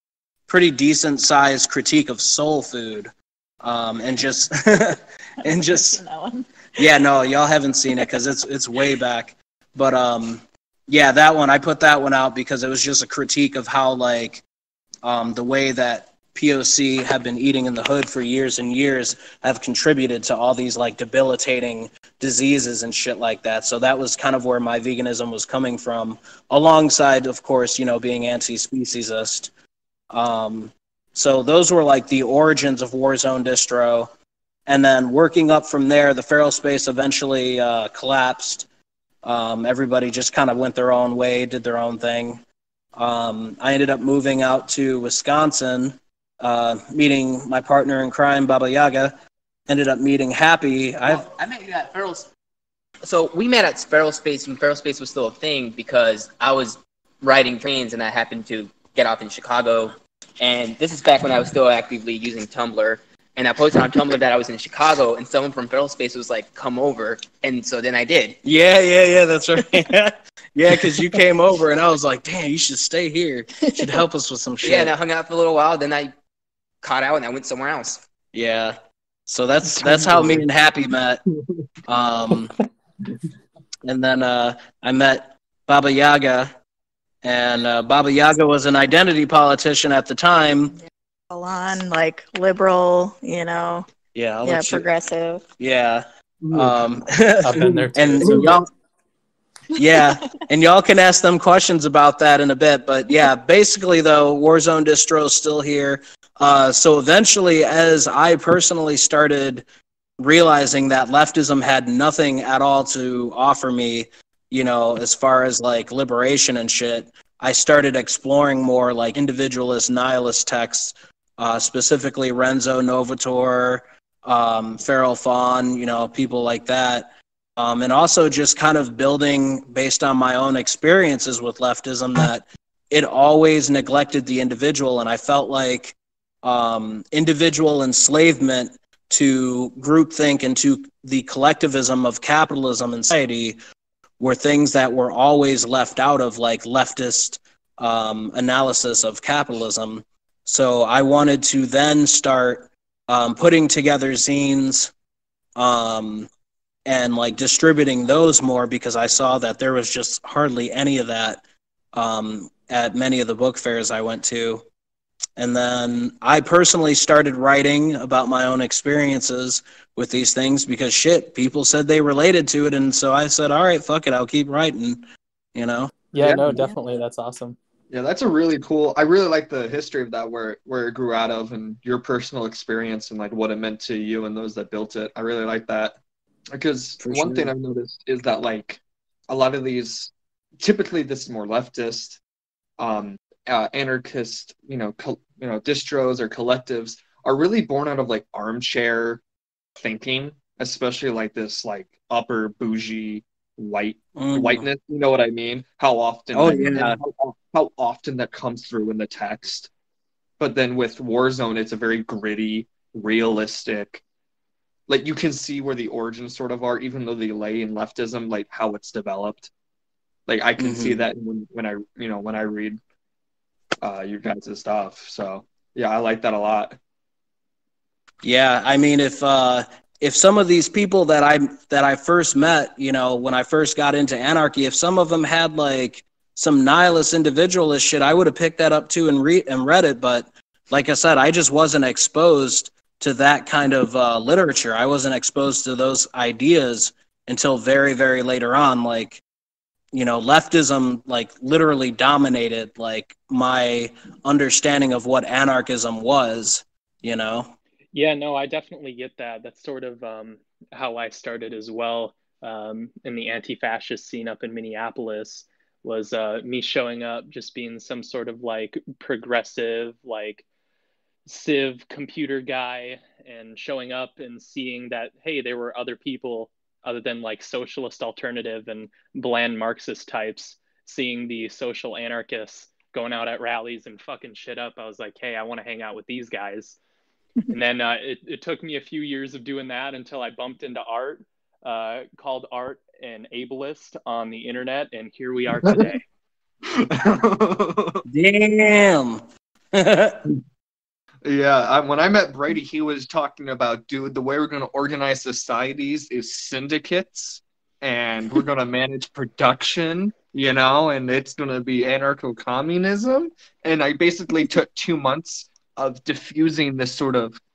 pretty decent sized critique of soul food um, and just and just yeah no y'all haven't seen it because it's it's way back but um yeah that one I put that one out because it was just a critique of how like um, the way that POC have been eating in the hood for years and years have contributed to all these like debilitating diseases and shit like that. So that was kind of where my veganism was coming from, alongside, of course, you know, being anti-speciesist. Um, so those were like the origins of Warzone Distro, and then working up from there, the feral space eventually uh, collapsed. Um, everybody just kind of went their own way, did their own thing. Um, I ended up moving out to Wisconsin uh, meeting my partner in crime, Baba Yaga, ended up meeting Happy. Well, I met you at Feral. So we met at Feral Space when Feral Space was still a thing because I was riding trains and I happened to get off in Chicago. And this is back when I was still actively using Tumblr. And I posted on Tumblr that I was in Chicago, and someone from Federal Space was like, "Come over," and so then I did. yeah, yeah, yeah. That's right. yeah, because you came over and I was like, damn, you should stay here. You should help us with some shit. Yeah, and I hung out for a little while. Then I caught out and I went somewhere else. Yeah. So that's that's how me and Happy met. Um, and then uh, I met Baba Yaga, and uh, Baba Yaga was an identity politician at the time. Full on like liberal, you know, Yeah, I'll yeah, let you- progressive. yeah. Um, I've been there too. and y'all, yeah, and y'all can ask them questions about that in a bit. But yeah, basically though, Warzone distro is still here. Uh, so eventually, as I personally started realizing that leftism had nothing at all to offer me, you know, as far as like liberation and shit, I started exploring more like individualist nihilist texts, uh, specifically Renzo Novatore, um, Feral Faun, you know, people like that. Um, and also just kind of building based on my own experiences with leftism that it always neglected the individual. And I felt like um, individual enslavement to groupthink and to the collectivism of capitalism and society were things that were always left out of like leftist um, analysis of capitalism. So I wanted to then start um, putting together zines um, and like distributing those more because I saw that there was just hardly any of that um, at many of the book fairs I went to. And then I personally started writing about my own experiences with these things because shit, people said they related to it. And so I said, all right, fuck it, I'll keep writing, you know? Yeah, Yeah. no, definitely. That's awesome. Yeah, that's a really cool. I really like the history of that, where where it grew out of, and your personal experience, and like what it meant to you and those that built it. I really like that because For one sure. thing I've noticed is that like a lot of these, typically this is more leftist, um, uh, anarchist, you know, col- you know, distros or collectives are really born out of like armchair thinking, especially like this like upper bougie white Mm. whiteness. You know what I mean? How often? Oh, that- yeah. How, how often that comes through in the text. But then with Warzone, it's a very gritty, realistic. Like you can see where the origins sort of are, even though they lay in leftism, like how it's developed. Like I can see Mhm. that when when I you know when I read uh your guys' stuff. So yeah, I like that a lot. Yeah, I mean, if uh, if some of these people that I that I first met, you know, when I first got into anarchy, if some of them had like some nihilist individualist shit, I would have picked that up too and read and read it. But like I said, I just wasn't exposed to that kind of uh, literature. I wasn't exposed to those ideas until very, very later on. Like, you know, leftism like literally dominated like my understanding of what anarchism was. You know. Yeah, no, I definitely get that. That's sort of um, how I started as well um, in the anti-fascist scene up in Minneapolis. Was uh, me showing up, just being some sort of like progressive, like civ computer guy, and showing up and seeing that hey, there were other people other than like socialist alternative and bland Marxist types. Seeing the social anarchists going out at rallies and fucking shit up, I was like, hey, I want to hang out with these guys and then uh, it, it took me a few years of doing that until I bumped into art, uh, called art an ableist on the internet, and here we are today. Damn. Yeah, I, when I met Brady, he was talking about, dude, the way we're going to organize societies is syndicates, and we're going to manage production, you know, and it's going to be anarcho communism. And I basically took two months of diffusing this sort of